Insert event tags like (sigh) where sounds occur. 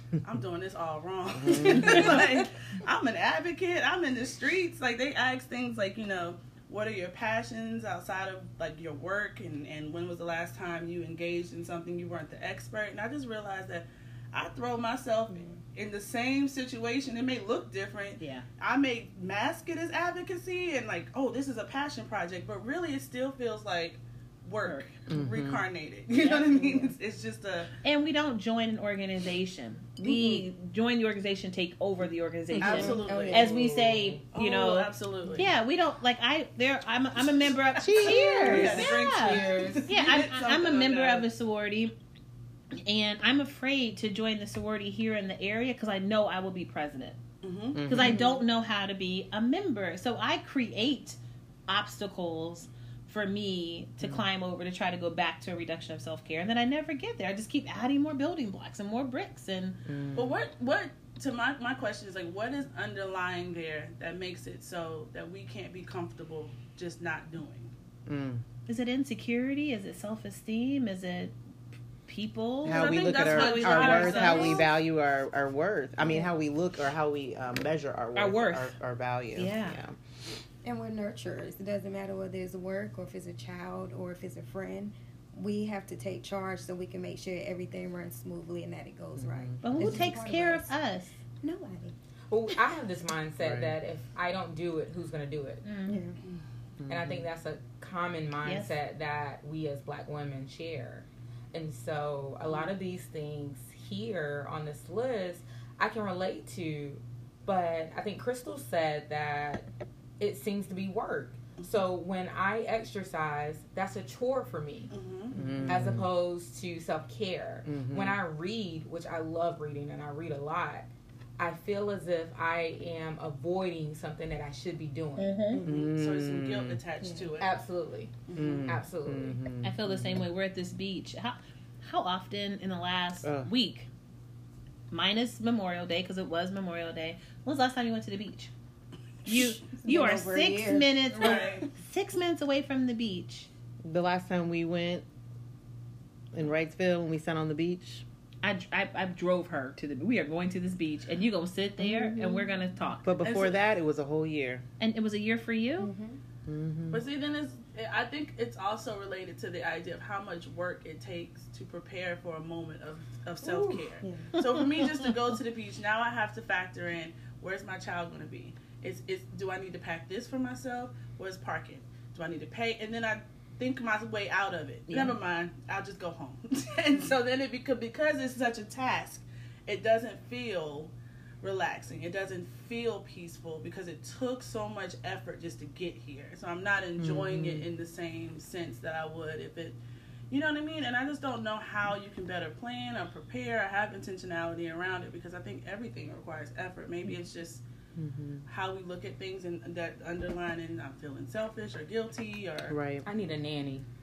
I'm (laughs) doing this all wrong. Mhm. (laughs) like, I'm an advocate. I'm in the streets. Like they ask things like, you know, what are your passions outside of like your work, and and when was the last time you engaged in something you weren't the expert? And I just realized that I throw myself in the same situation. It may look different. Yeah. I may mask it as advocacy and like, oh, this is a passion project, but really it still feels like work, Mhm. reincarnated. (laughs) You know what I mean? It's, it's just a And we don't join an organization. We join the organization, take over the organization. absolutely. Oh. As we say, you Oh, know, absolutely. yeah, we don't like I there. I'm a, I'm a member of Cheers. We had to drink Yeah. cheers. Yeah, I'm, I'm a member of a sorority, and I'm afraid to join the sorority here in the area because I know I will be president Mhm. because I don't know how to be a member. So I create obstacles for me to climb over to try to go back to a reduction of self care, and then I never get there. I just keep adding more building blocks and more bricks, and Mm. But what what to my my question is like what is underlying there that makes it so that we can't be comfortable just not doing? Mm. is it insecurity? Is it self esteem? Is it people? How we look at that's our, how we our look at worth, how we value our, our worth. I mean, how we look or how we um, measure our worth, Our worth. our, our value. Yeah. And we're nurturers. It doesn't matter whether it's work or if it's a child or if it's a friend. We have to take charge so we can make sure everything runs smoothly and that it goes right. Mm-hmm. But who This takes part care us. of us? Nobody. Well, I have this mindset Right. that if I don't do it, who's going to do it? Mm. Yeah. And I think mm-hmm. that's a common mindset that we as black women share. And so a lot of these things here on this list I can relate to, but I think Crystal said that it seems to be work. So when I exercise, that's a chore for me Mm-hmm. Mhm. as opposed to self care. Mhm. When I read, which I love reading and I read a lot, I feel as if I am avoiding something that I should be doing. Mm-hmm. So there's some guilt attached to it. Absolutely. Mm. Absolutely. Mhm. I feel the same way. We're at this beach. How how often in the last Ugh. week, minus Memorial Day because it was Memorial Day. When was the last time you went to the beach? You (laughs) you are six minutes Right. six minutes away from the beach. The last time we went in Wrightsville when we sat on the beach, I, I, I drove her to the. We are going to this beach, and you gonna sit there, and we're gonna talk. but before so- that, it was a whole year. And it was a year for you. Mm-hmm. Mm-hmm. But see, then it's, I think it's also related to the idea of how much work it takes to prepare for a moment of, of self care. So for me, just to go to the beach, now I have to factor in where's my child going to be? Is, is do I need to pack this for myself? Where's parking? Do I need to pay? And then I think my way out of it. Yeah. Never mind, I'll just go home. (laughs) and so then it because because it's such a task, it doesn't feel relaxing. It doesn't feel peaceful because it took so much effort just to get here. So I'm not enjoying it mm-hmm. in the same sense that I would if it you know what I mean? And I just don't know how you can better plan or prepare or have intentionality around it because I think everything requires effort. Maybe mm-hmm. it's just Mm-hmm. how we look at things and that underlining I'm feeling selfish or guilty or Right. I need a nanny.